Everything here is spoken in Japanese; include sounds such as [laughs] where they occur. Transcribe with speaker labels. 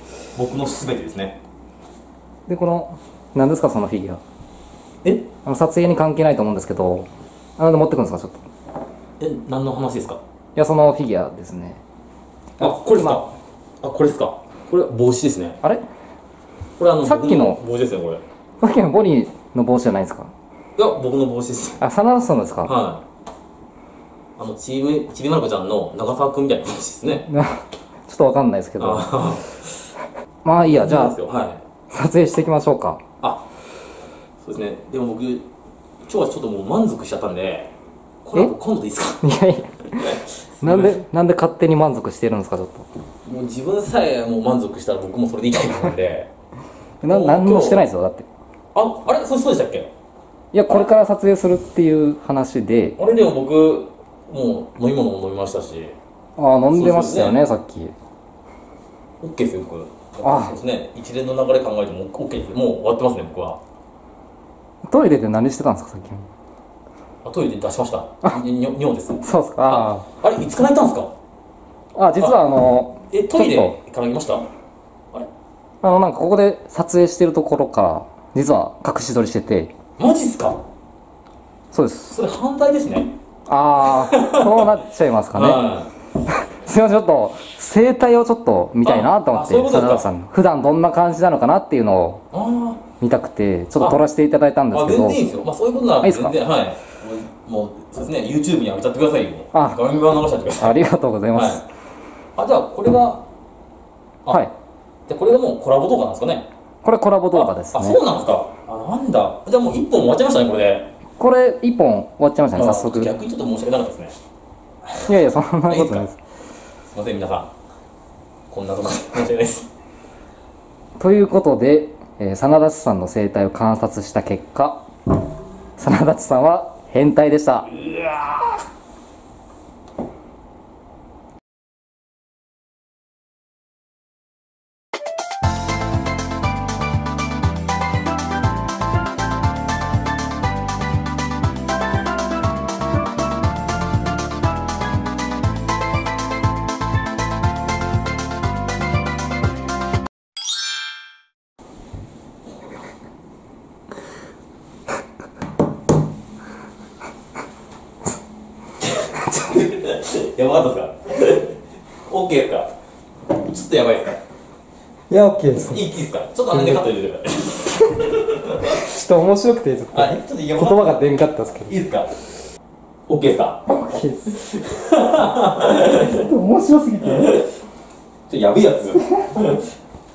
Speaker 1: 僕の全てですね。
Speaker 2: でこの何ですかそのフィギュア？
Speaker 1: え？
Speaker 2: あの撮影に関係ないと思うんですけどあの持ってくるんですかちょっと？い
Speaker 1: え何の話ですか？
Speaker 2: やそのフィギュアですね。
Speaker 1: あこれですか？
Speaker 2: ま
Speaker 1: あこれですか？これ帽子ですね。
Speaker 2: あれ？
Speaker 1: これあの
Speaker 2: さっきの
Speaker 1: 僕帽子ですよこれ。い
Speaker 2: さっきのボニーの帽子じゃないですか？
Speaker 1: や僕の帽子です。
Speaker 2: あサナダスさんですか？
Speaker 1: はいあのチームちびまる子ちゃんの長澤君みたいな帽子ですね。[laughs]
Speaker 2: ちょっとわかんないですけど。
Speaker 1: あ
Speaker 2: まあいいやじゃあ
Speaker 1: はい。
Speaker 2: 撮影していきましょうか。
Speaker 1: あそうですね。でも僕今日はちょっともう満足しちゃったんでこれ
Speaker 2: え？
Speaker 1: 今度でいいですか？[laughs]
Speaker 2: いやいや。[laughs] なんでなんで勝手に満足してるんですかちょっ
Speaker 1: もう自分さえもう満足したら僕もそれでいいタイプなんで。
Speaker 2: とな何もしてないですよだって。
Speaker 1: ああれ？そうそうでしたっけ？
Speaker 2: いやこれから撮影するっていう話で。
Speaker 1: あれでも僕もう飲み物も飲みましたし。
Speaker 2: ああ飲んでましたよねさっき。
Speaker 1: OK ですよ僕
Speaker 2: あ
Speaker 1: そうですね。一連の流れ考えても OK ですもう終わってますね僕は。
Speaker 2: トイレで何してたんですかさっき。
Speaker 1: あトイレで出しました。尿です。
Speaker 2: そうですか。
Speaker 1: あれいつから行ったんですか？
Speaker 2: ああ実はあの
Speaker 1: えトイレから行きました？あれ？
Speaker 2: あのなんかここで撮影してるところから実は隠し撮りしてて。
Speaker 1: マジっすか？
Speaker 2: そうです。
Speaker 1: それ反対ですね
Speaker 2: ああそうなっちゃいますかね。
Speaker 1: は [laughs]
Speaker 2: すいませんちょっと生態をちょっと見たいなと思って真田さんの。普段どんな感じなのかなっていうのを
Speaker 1: いあ
Speaker 2: 見たくてちょっと撮らせていただいたんです
Speaker 1: あ
Speaker 2: けど。
Speaker 1: 全然いいですよ。まあそういうことなら
Speaker 2: あいいっすか？
Speaker 1: 全然はい。もうそうですね。YouTube に上げちゃってくださいよ。
Speaker 2: あ。
Speaker 1: ガンガン流しちゃってください。
Speaker 2: ありがとうございま
Speaker 1: はい。
Speaker 2: す
Speaker 1: あじゃあこれがあ。
Speaker 2: はい。
Speaker 1: でこれがもうコラボ動画なんですかね？
Speaker 2: これコラボ動画です
Speaker 1: ああ
Speaker 2: ね
Speaker 1: そうなんですか。あなんだ。じゃあもう一本終わっちゃいましたねこれで
Speaker 2: これ一本終わっちゃいましたね早
Speaker 1: あ
Speaker 2: 速。い
Speaker 1: 逆にちょっと申し訳なかったですね。
Speaker 2: やいやそんなことないです。
Speaker 1: すいません皆さん。こんなとこ申し訳ないです。
Speaker 2: ということで、えー、真田さんの生態を観察した結果真田さんは変態でした [laughs]
Speaker 1: やばかったですか ?OK ですかちょっとやばいですか？
Speaker 2: いや、OK です。
Speaker 1: いいいいですか？ちょっとあれでカット入れてください。[laughs]
Speaker 2: ちょっと面白くて、ちょっと、
Speaker 1: あ、ちょっといい
Speaker 2: 言葉が出んかったですけど。
Speaker 1: いいですか ?OK ですか
Speaker 2: ？OK です。ちょっと面白すぎて。い
Speaker 1: ちょっとやべえやつ。